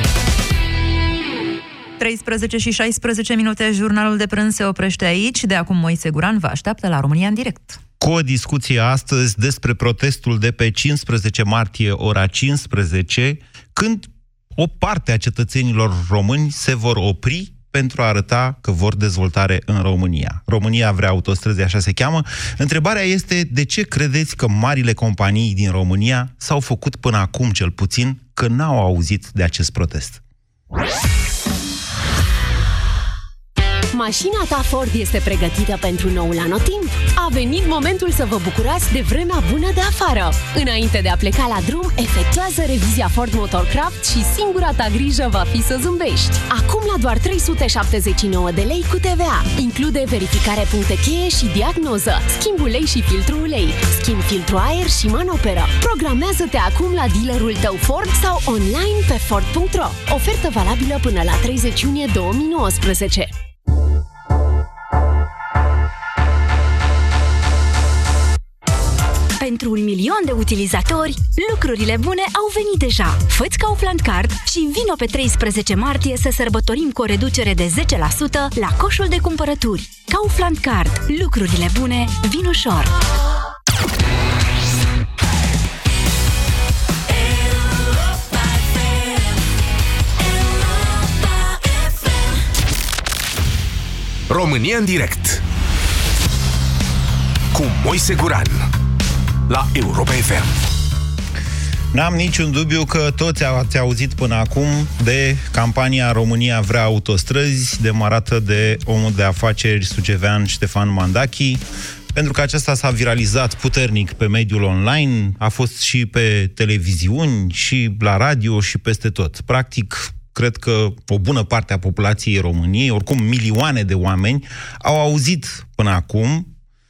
13 și 16 minute, jurnalul de prânz se oprește aici. De acum Moise Guran vă așteaptă la România în direct. Cu o discuție astăzi despre protestul de pe 15 martie, ora 15, când o parte a cetățenilor români se vor opri pentru a arăta că vor dezvoltare în România. România vrea autostrăzi, așa se cheamă. Întrebarea este de ce credeți că marile companii din România s-au făcut până acum cel puțin că n-au auzit de acest protest? Mașina ta Ford este pregătită pentru noul anotimp? A venit momentul să vă bucurați de vremea bună de afară. Înainte de a pleca la drum, efectuează revizia Ford Motorcraft și singura ta grijă va fi să zâmbești. Acum la doar 379 de lei cu TVA. Include verificare puncte cheie și diagnoză, schimb ulei și filtru ulei, schimb filtru aer și manoperă. Programează-te acum la dealerul tău Ford sau online pe Ford.ro. Ofertă valabilă până la 30 iunie 2019. Pentru un milion de utilizatori, lucrurile bune au venit deja. Făți Kaufland Card și vino pe 13 martie să sărbătorim cu o reducere de 10% la coșul de cumpărături. Kaufland Card. Lucrurile bune vin ușor. România în direct cu Moise Guran la Europa FM. N-am niciun dubiu că toți ați auzit până acum de campania România vrea autostrăzi, demarată de omul de afaceri sucevean Ștefan Mandachi, pentru că acesta s-a viralizat puternic pe mediul online, a fost și pe televiziuni, și la radio, și peste tot. Practic, cred că o bună parte a populației României, oricum milioane de oameni, au auzit până acum